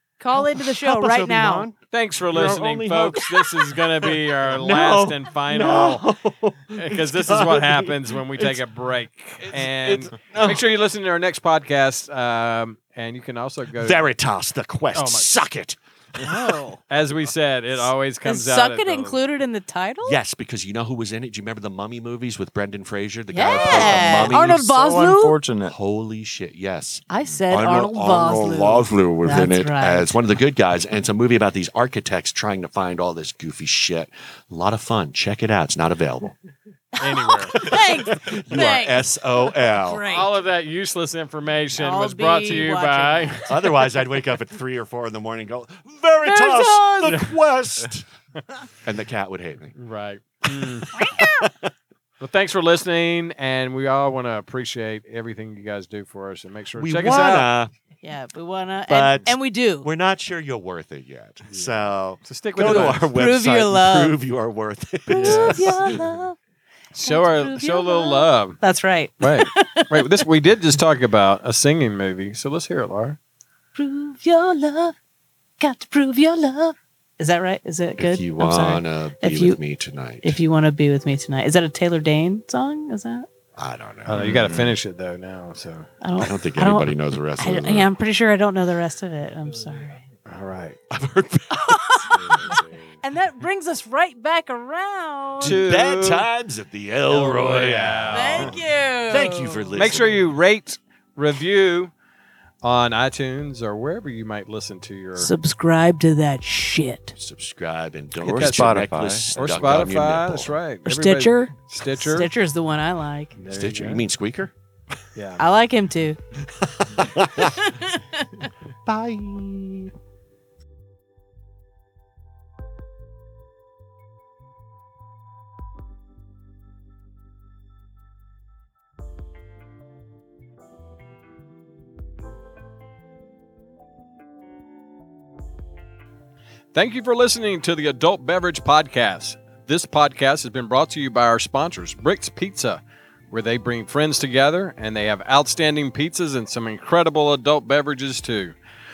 Call into the show help us, right now. Obi-Wan. Thanks for You're our listening, only hope. folks. this is going to be our No, last and final No. because It's this is what gotta be- happens when we take it's- a break. it's- and it's- oh. no. make sure you listen to our next podcast. Um, and you can also go. Veritas, the quest. Oh, my- Suck it. As we said, it always comes Is out. Suck at It the- included in the title? Yes, because you know who was in it. Do you remember the Mummy movies with Brendan Fraser, the guy Yeah. who played the Mummy? Arnold Vosloo? unfortunate. Holy shit! Yes, I said Arnold, Vosloo. Vosloo was in That's it right. as one of the good guys, and it's a movie about these architects trying to find all this goofy shit. A lot of fun. Check it out. It's not available. anywhere. Thanks. You Thanks. are SOL. Great. All of that useless information I'll was brought be to you watching by. Otherwise, I'd wake up at three or four in the morning and go, Veritas, Veritas! the quest. and the cat would hate me. Right. Mm. well, thanks for listening, and we all want to appreciate everything you guys do for us, and make sure to We check us out. wanna, Yeah, we wanna, But- and, and we do. we're not sure you're worth it yet. So So stick with go to our us. website. Prove your and love. Prove you are worth it. Prove your love. show our Prove show a your little love. love. That's right. Wait, wait. This we did just talk about a singing movie, so let's hear it, Laura. Prove your love. Got to prove your love. Is that right? Is it good? If you I'm sorry. wanna be If you- with me tonight, If you want to be with me tonight. Is that a Taylor Dane song? Is that? I don't know. I don't know, Oh, you got to finish it though now. So I don't. I don't think I don't- anybody knows the rest I, of it. yeah, I'm pretty sure I don't know the rest of it. I'm sorry. all right. I've heard And that brings us right back around. Two. bad times at the El Royale. Thank you. Thank you for listening. Make sure you rate, review on iTunes or wherever you might listen to your Subscribe to that shit. subscribe and don't Or get your Spotify. necklace or stuck on your Spotify. nipple. That's right. Or Everybody- Stitcher. Stitcher. Stitcher's the one I like. There you Stitcher. go. You mean squeaker? yeah. I like him too. Bye. Thank you for listening to the Adult Beverage Podcast. This podcast has been brought to you by our sponsors, Bricks Pizza, where they bring friends together and they have outstanding pizzas and some incredible adult beverages too.